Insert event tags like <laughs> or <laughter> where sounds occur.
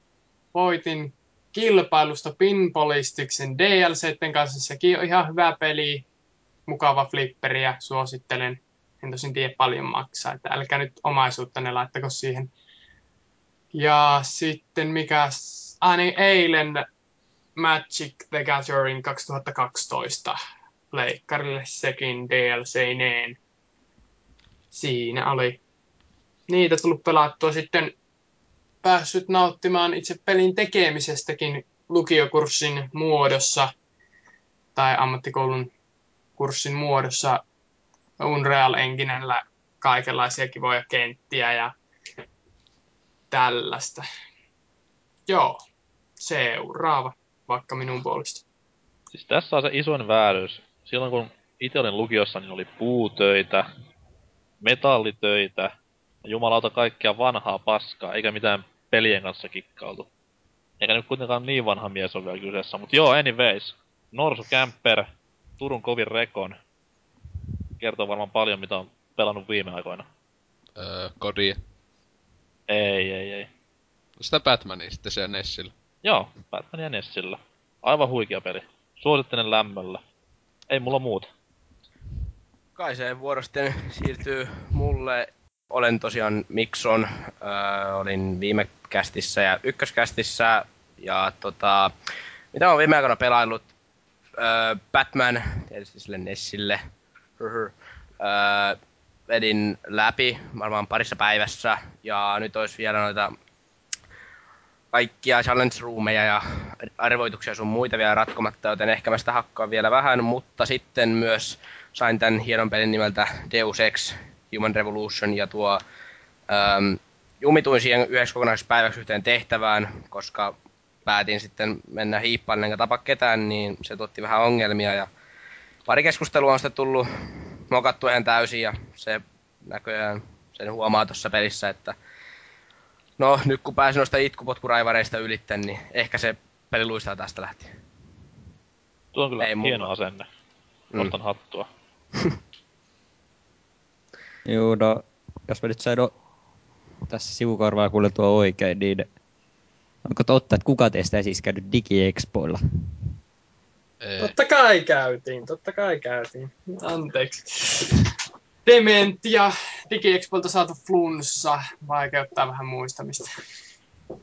voitin kilpailusta Pinballistiksen DLCten kanssa. Sekin on ihan hyvä peli. Mukava flipperi ja suosittelen. En tosin tiedä paljon maksaa, että älkää nyt omaisuutta ne laittako siihen. Ja sitten mikä... Ah niin, eilen Magic the Gathering 2012 leikkarille sekin DLC-neen siinä oli niitä tullut pelattua sitten päässyt nauttimaan itse pelin tekemisestäkin lukiokurssin muodossa tai ammattikoulun kurssin muodossa Unreal Enginellä kaikenlaisia kivoja kenttiä ja tällaista. Joo, seuraava vaikka minun puolesta. Siis tässä on se isoin vääryys. Silloin kun itse olin lukiossa, niin oli puutöitä, metallitöitä, jumalauta kaikkea vanhaa paskaa, eikä mitään pelien kanssa kikkautu. Eikä nyt kuitenkaan niin vanha mies ole vielä kyseessä, mutta joo, anyways. Norsu Camper, Turun kovin rekon. Kertoo varmaan paljon, mitä on pelannut viime aikoina. Öö, kodi. Ei, ei, ei. Sitä Batmania sitten siellä Nessillä. Joo, Batman ja Nessillä. Aivan huikea peli. Suosittelen lämmöllä. Ei mulla muuta kai se vuoro sitten siirtyy mulle. Olen tosiaan Mikson, äh, olin viime kästissä ja ykköskästissä. Ja tota, mitä olen viime aikoina pelaillut? Äh, Batman, tietysti sille Nessille. Äh, vedin läpi varmaan parissa päivässä. Ja nyt olisi vielä noita kaikkia challenge roomeja ja arvoituksia sun muita vielä ratkomatta, joten ehkä mä sitä hakkaan vielä vähän, mutta sitten myös sain tämän hienon pelin nimeltä Deus Ex Human Revolution ja tuo äm, jumituin siihen yhdeksi kokonaisessa päiväksi yhteen tehtävään, koska päätin sitten mennä hiippaan enkä tapa ketään, niin se tuotti vähän ongelmia ja pari keskustelua on sitten tullut mokattu ihan täysin ja se näköjään sen huomaa tuossa pelissä, että no nyt kun pääsin noista itkupotkuraivareista ylitten, niin ehkä se peli luistaa tästä lähtien. Tuo on kyllä Ei hieno mulla. asenne. Nostan mm. hattua. <laughs> Joo, no, jos mä nyt sain no, tässä sivukorvaa kuuletua oikein, niin onko totta, että kuka teistä ei siis käynyt DigiExpoilla? Ei. Totta kai käytiin, totta kai käytiin. Anteeksi. Dementia, DigiExpoilta saatu flunssa, vaikeuttaa vähän muistamista.